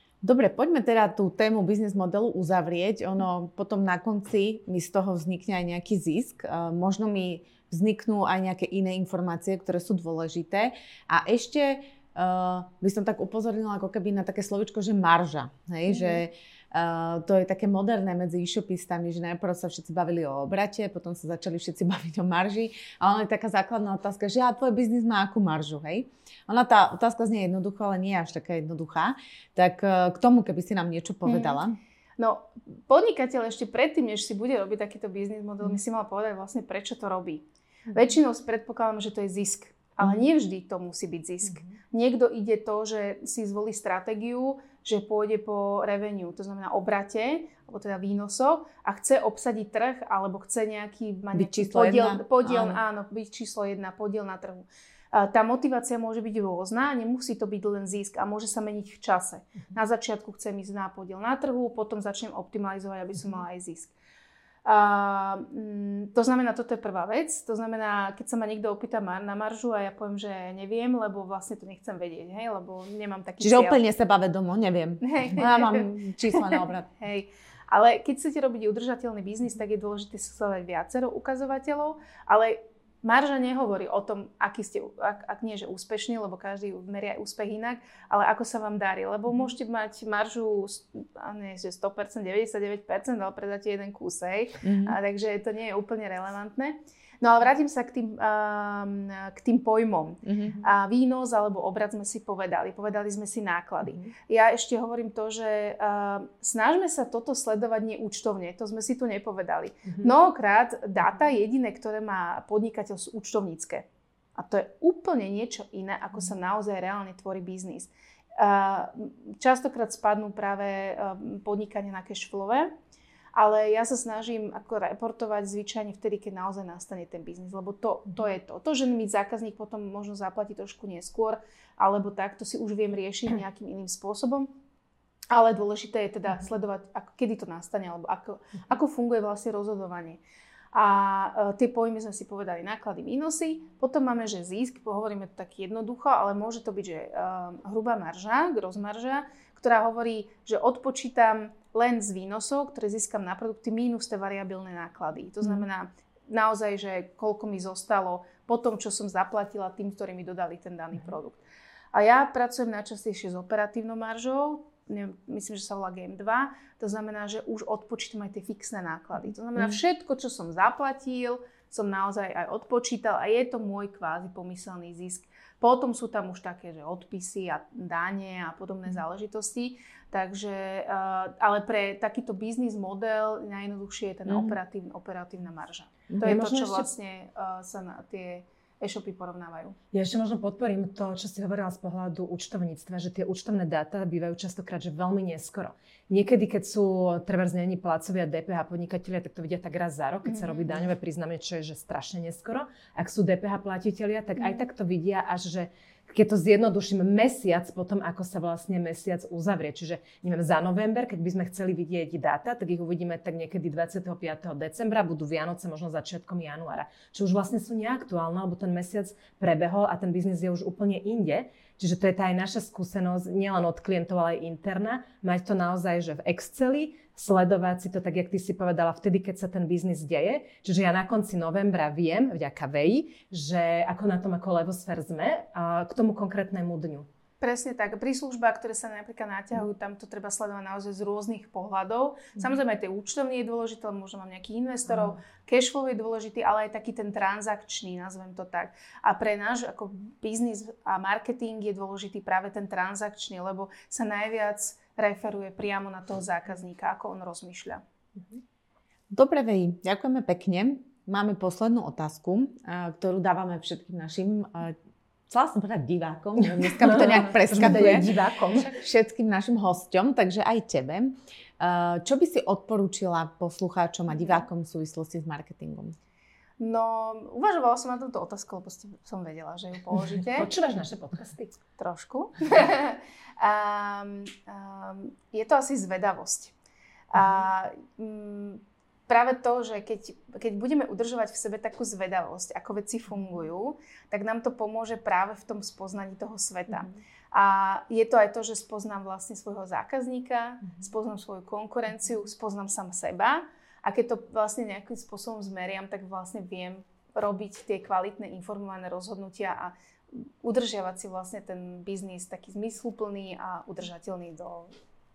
Dobre, poďme teda tú tému biznis modelu uzavrieť. Ono potom na konci mi z toho vznikne aj nejaký zisk. Možno mi vzniknú aj nejaké iné informácie, ktoré sú dôležité. A ešte uh, by som tak upozornila ako keby na také slovičko, že marža. Hej? Mm-hmm. Že Uh, to je také moderné medzi e-shopistami, že najprv sa všetci bavili o obrate, potom sa začali všetci baviť o marži. A ona je taká základná otázka, že a tvoj biznis má akú maržu, hej? Ona tá otázka znie jednoduchá, ale nie je až taká jednoduchá. Tak uh, k tomu, keby si nám niečo povedala. Mm. No, podnikateľ ešte predtým, než si bude robiť takýto biznis model, by si mal povedať vlastne, prečo to robí. Mm. Väčšinou predpokladám, že to je zisk. Ale mhm. nevždy to musí byť zisk. Niekto ide to, že si zvolí stratégiu, že pôjde po revenue, to znamená obrate, alebo teda výnosoch a chce obsadiť trh, alebo chce nejaký, mať byť číslo podiel, jedna. podiel áno. áno, byť číslo jedna, podiel na trhu. Tá motivácia môže byť rôzna, nemusí to byť len zisk a môže sa meniť v čase. Uh-huh. Na začiatku chcem ísť na podiel na trhu, potom začnem optimalizovať, aby som mala aj zisk. A, mm, to znamená, toto je prvá vec. To znamená, keď sa ma niekto opýta na maržu a ja poviem, že neviem, lebo vlastne to nechcem vedieť, hej, lebo nemám taký Čiže cieľ. úplne sebavedomo, neviem. Hej. Ja mám čísla na obrad. Hej. Ale keď chcete robiť udržateľný biznis, tak je dôležité sledovať viacero ukazovateľov, ale Marža nehovorí o tom, aký ste, ak, ak nie že úspešný, lebo každý meria aj úspech inak, ale ako sa vám darí. Lebo mhm. môžete mať maržu nie, že 100%, 99%, ale predáte jeden kúsej, mm-hmm. a takže to nie je úplne relevantné. No ale vrátim sa k tým, um, k tým pojmom. Uh-huh. A výnos alebo obrad sme si povedali. Povedali sme si náklady. Uh-huh. Ja ešte hovorím to, že uh, snažme sa toto sledovať neúčtovne. To sme si tu nepovedali. Uh-huh. Mnohokrát dáta jediné, ktoré má podnikateľ sú účtovnícke. A to je úplne niečo iné, ako sa naozaj reálne tvorí biznis. Uh, častokrát spadnú práve podnikania na cashflowe, ale ja sa snažím ako reportovať zvyčajne vtedy, keď naozaj nastane ten biznis, lebo to, to je to. To, že mi zákazník potom možno zaplatí trošku neskôr, alebo tak, to si už viem riešiť nejakým iným spôsobom. Ale dôležité je teda sledovať, ako, kedy to nastane, alebo ako, ako funguje vlastne rozhodovanie. A e, tie pojmy sme si povedali náklady, minusy. Potom máme, že zisk, hovoríme to tak jednoducho, ale môže to byť, že e, hrubá marža, gross marža, ktorá hovorí, že odpočítam len z výnosov, ktoré získam na produkty, mínus tie variabilné náklady. To mhm. znamená naozaj, že koľko mi zostalo po tom, čo som zaplatila tým, ktorí mi dodali ten daný mhm. produkt. A ja pracujem najčastejšie s operatívnou maržou, neviem, myslím, že sa volá GM2, to znamená, že už odpočítam aj tie fixné náklady. To znamená, mhm. všetko, čo som zaplatil, som naozaj aj odpočítal a je to môj kvázi pomyselný zisk. Potom sú tam už také, že odpisy a dáne a podobné záležitosti. Takže, uh, ale pre takýto biznis model najjednoduchšie je ten mm. operatívna, marža. To je, je to, čo vlastne uh, sa na tie e-shopy porovnávajú. Ja ešte možno podporím to, čo si hovorila z pohľadu účtovníctva, že tie účtovné dáta bývajú častokrát že veľmi neskoro. Niekedy, keď sú treba znení placovia DPH podnikatelia, tak to vidia tak raz za rok, keď mm-hmm. sa robí mhm. daňové priznanie, čo je že strašne neskoro. Ak sú DPH platitelia, tak mm-hmm. aj tak to vidia až, že keď to zjednoduším, mesiac potom, ako sa vlastne mesiac uzavrie. Čiže neviem, za november, keď by sme chceli vidieť dáta, tak ich uvidíme tak niekedy 25. decembra, budú Vianoce možno začiatkom januára. Čo už vlastne sú neaktuálne, lebo ten mesiac prebehol a ten biznis je už úplne inde. Čiže to je tá aj naša skúsenosť, nielen od klientov, ale aj interná, mať to naozaj, že v Exceli, sledovať si to tak, jak ty si povedala, vtedy, keď sa ten biznis deje. Čiže ja na konci novembra viem, vďaka VEI, že ako na tom ako Levosfer sme k tomu konkrétnemu dňu. Presne tak. Pri službách, ktoré sa napríklad naťahujú, tam to treba sledovať naozaj z rôznych pohľadov. Mm. Samozrejme aj tie účtovný je dôležité, možno mám nejakých investorov, mm. cashflow je dôležitý, ale aj taký ten transakčný, nazvem to tak. A pre náš ako biznis a marketing je dôležitý práve ten transakčný, lebo sa najviac referuje priamo na toho zákazníka, ako on rozmýšľa. Mhm. Dobre, Vej, ďakujeme pekne. Máme poslednú otázku, ktorú dávame všetkým našim chcela som povedať divákom, dneska mi to nejak preskakuje. divákom. Všetkým našim hosťom, takže aj tebe. Eh, čo by si odporúčila poslucháčom a divákom v súvislosti s marketingom? No, uvažovala som na túto otázku, lebo som vedela, že ju položíte. Počúvaš naše podcasty? Trošku. um, um, je to asi zvedavosť. A, um, práve to, že keď, keď budeme udržovať v sebe takú zvedavosť, ako veci fungujú, tak nám to pomôže práve v tom spoznaní toho sveta. Mm. A je to aj to, že spoznám vlastne svojho zákazníka, mm. spoznám svoju konkurenciu, spoznám sám seba a keď to vlastne nejakým spôsobom zmeriam, tak vlastne viem robiť tie kvalitné informované rozhodnutia a udržiavať si vlastne ten biznis taký zmysluplný a udržateľný do,